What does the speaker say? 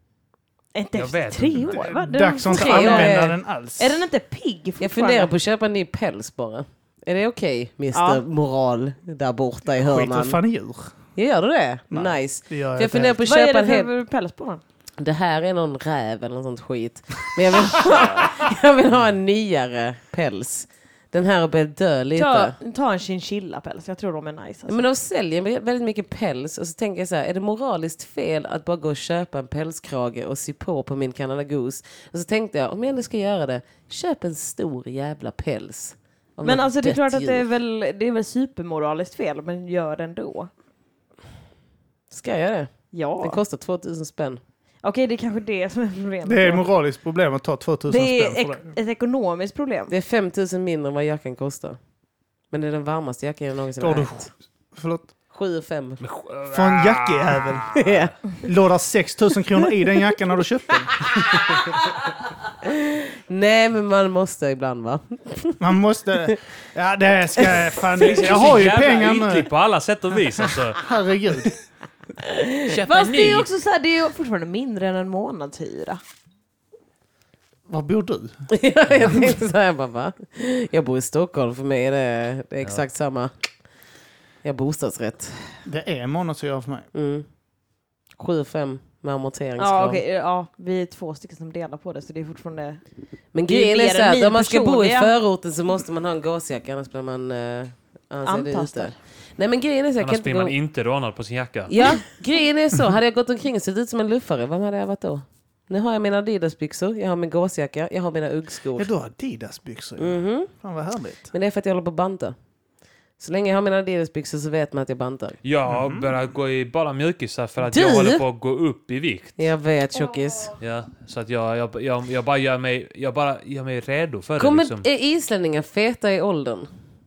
Inte Jag efter vet tre inte. år, va? Den- Dags att inte tre år. använda den alls. Är den inte pigg Jag fortfarande? funderar på att köpa en ny päls bara. Är det okej, Mr Ja. Moral där borta i Skiter hörnan? fan i djur. Ja, Gör du det? Nej, Nice. Det gör För jag jag inte. funderar på att Vad är köpa en det hel... för päls på den? Det här är någon räv eller något sånt skit. Men jag vill ha, jag vill ha en nyare päls. Den här har börjat dö Ta, lite. ta en chinchilla-päls, jag tror de är nice. Alltså. Men de säljer väldigt mycket päls och så tänker jag så här, är det moraliskt fel att bara gå och köpa en pälskrage och sy på på min Canada Goose? Och så tänkte jag, om jag ändå ska göra det, köp en stor jävla päls. av Men något alltså det är dött klart att det är, djur. väl, det är väl supermoraliskt fel, men gör det ändå. Ska jag det? Den Ja. kostar 2000 spänn. Okej, det är kanske det som är problemet. Det är ett då. moraliskt problem att ta 2000 det är spänn för ek det. ett ekonomiskt problem. Det är 5000 mindre än vad jackan kostar. Men det är den varmaste jackan jag någonsin Då har du- ägt. Förlåt. 7 5. Från jackjävel. Ja. Låg där 6000 kronor i den jackan när du köpte den? Nej, men man måste ibland va? Man måste... Ja, det ska jag fan... Jag har ju Så jävla pengar nu. ytlig på alla sätt och vis alltså. Herregud. Fast det är ju också så här, det är ju fortfarande mindre än en månadshyra. Var bor du? Ja, jag tänkte så här, jag bara, va? Jag bor i Stockholm, för mig är det, det är exakt samma. Jag har bostadsrätt. Det är månadshyra för mig. Mm. 7-5 med amorteringskrav. Ja, okej, ja, vi är två stycken som delar på det så det är fortfarande... Men Det är ju grejen är mer så än här, ni att om man ska bo i personliga. förorten så måste man ha en gasjacka annars blir man eh, annars är det Antastad. ute. Nej men grejen är så, jag kan Annars inte blir gå... Mm. man inte rånad på sin jacka. Ja, grejen är så. Hade jag gått omkring och sett ut som en luffare, vem hade jag varit då? Nu har jag mina Adidas-byxor, jag har min gasjacka, jag har mina Ja, uggskor. du har Adidas-byxor. ju. Mhm. Fan vad härligt. Men det är för att jag håller på att banta. Så länge jag har mina Adidas-byxor så vet man att jag bantar. Jag har börjat gå i bara mjukisar för att Du? jag håller på att gå upp i vikt. Jag vet tjockis. Ja, så att jag, jag, jag, jag bara gör mig, jag bara gör mig redo för det. Kommer Liksom. är islänningar feta i åldern?